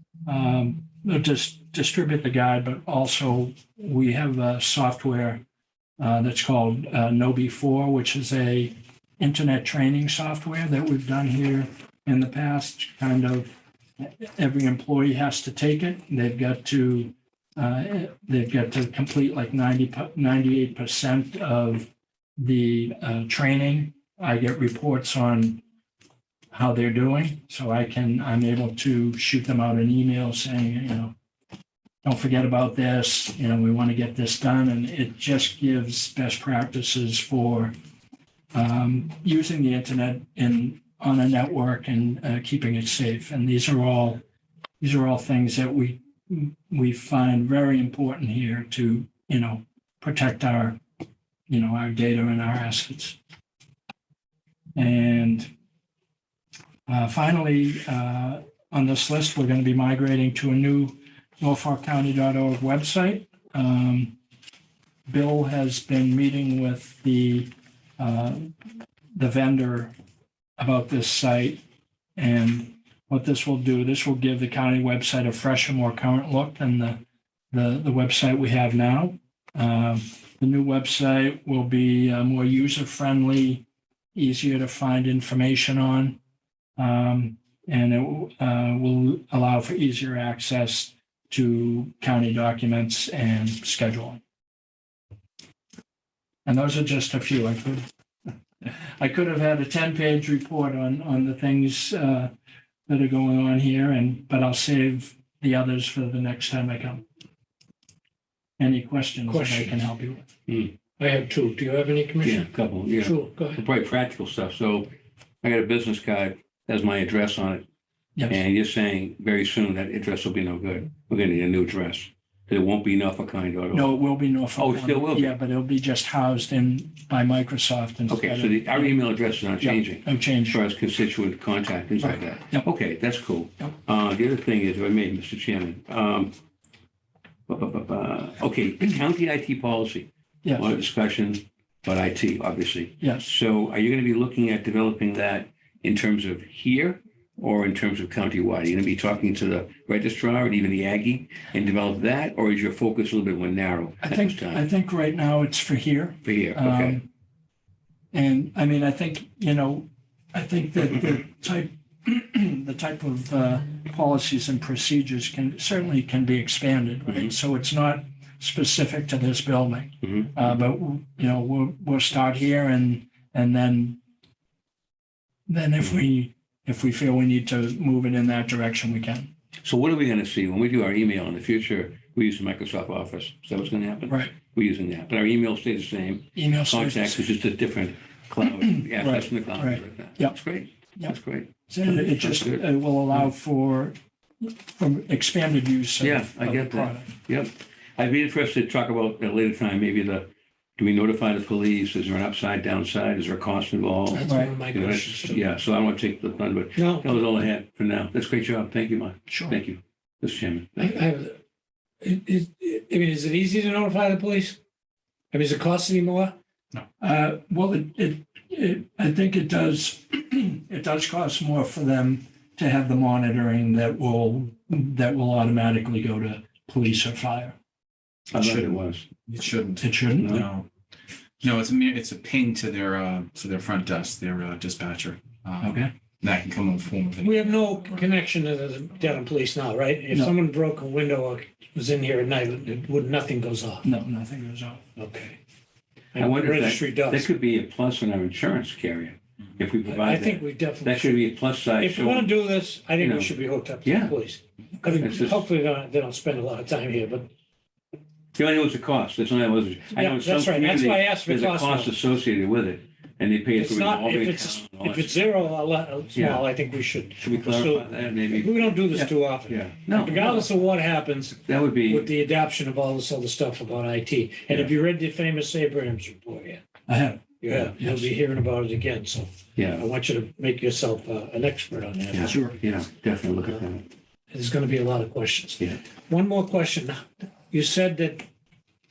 um, they'll just distribute the guide, but also we have a software uh, that's called uh, Nobi 4, which is a internet training software that we've done here in the past. Kind of every employee has to take it. They've got to uh, they've got to complete like 90, 98% of the uh, training. I get reports on how they're doing, so I can, I'm able to shoot them out an email saying, you know, don't forget about this, you know, we want to get this done, and it just gives best practices for um, using the internet in, on a network and uh, keeping it safe. And these are all, these are all things that we we find very important here to, you know, protect our, you know, our data and our assets. And uh, finally, uh, on this list, we're going to be migrating to a new norfolkcounty.org website. Um, Bill has been meeting with the, uh, the vendor about this site. And what this will do, this will give the county website a fresh and more current look than the, the, the website we have now. Um, The new website will be uh, more user-friendly, easier to find information on. um, And it uh, will allow for easier access to county documents and scheduling. And those are just a few. I could, I could have had a 10-page report on, on the things uh, that are going on here and, but I'll save the others for the next time I come. Any questions that I can Questions? help you with? I have two. Do you have any, Yeah, Commissioner? a couple, yeah. Sure, go ahead. Probably practical stuff. So I got a business card, has my address on it. Yes, And you're saying very soon that address will be no good. We're gonna need a new address. There won't be enough for kind of. no, it will be Norfolk. Oh, it still will be. Yeah, but it'll be just housed in by Microsoft Okay, instead so the, our of. email address is not Yeah. changing No as change. far as constituent contact, things like that. Yep. Okay, that's cool. Yep. Uh, the other thing is, if I may, Mr. Chairman, um, ba, ba, ba, ba. okay, county IT policy, a lot Yes, of discussion, but IT, obviously. yes. So are you going to be looking at developing that in terms of here or in terms of countywide? Are you going to be talking to the registrar and even the Aggie and develop that? Or is your focus a little bit more narrow I at this think, I time think right now it's for here. for here? Okay. Um, And I mean, I think, you know, I think that the type, the type of uh, policies and procedures can, certainly can be expanded, Mm-hmm. right? So it's not specific to this building. Mhm. Uh, But, you know, we'll, we'll start here and, and then, then Mm-hmm. if we, if we feel we need to move it in that direction, we can. So what are we going to see when we do our email in the future? We use Microsoft Office. Is that what's going to happen? Right. We're using that, but our email stays the same. Email Contacts services. is just a different cloud. Yeah, that's in the cloud. right. right now. Yeah. That's great. Yeah. That's great. So It just, it will allow for, for expanded use of Mm-hmm. Yeah, I of the get that. product. Yep. I'd be interested to talk about at a later time, maybe the, do we notify the police? Is there an upside downside? Is there a cost involved? That's one of Oh, my You know, that's- questions. too. Yeah, so I don't want to take the thunder, but No, that was all I had for now. That's a great job. Thank you, Mike. Sure. Thank you, Mr. Chairman. I, I have, it, it, it- I mean, is it easy to notify the police? I mean, does it cost any more? Uh, Well, it, it, it- I think it does, it does cost more for them to have the monitoring that will, that will automatically go to police or fire. I thought it Shouldn't. was. It shouldn't. It shouldn't. No. No, it's a mere, it's a ping to their uh to their front desk, their uh, dispatcher. Um, Okay. That can come in the form of an We have no connection to the Dedham police now, right? If No. someone broke a window or was in here at night, it would, nothing goes off. No, nothing goes off. Okay. Mm. I wonder if that- Registry That does. could be a plus on our insurance carrier if we I provide think that. we definitely That should. could be a plus side. If we So- want to do this, I you think know, we should be hooked up to yeah. the police. I mean, It's just- hopefully they don't, they don't spend a lot of time here, but The only one was the cost. That's not, was, I know yeah, in some that's right. That's communities, why I asked for there's a cost. cost now. associated with it and they pay it It's through. not, revolving if it's, account and all if that. it's zero or le- or Yeah. small, I think we should. Should we so- clarify that maybe? We don't do Yeah. this too often. Yeah, no, Regardless of what happens that would be. with the adoption of all this other stuff about IT. And if you read the famous Abrams report, yeah, I have, you have, you'll be hearing about it again. So I Yeah, want you to make yourself uh, an expert on that. Yeah. sure. yeah, definitely look at that. There's going to be a lot of questions. Yeah. One more question. You said that,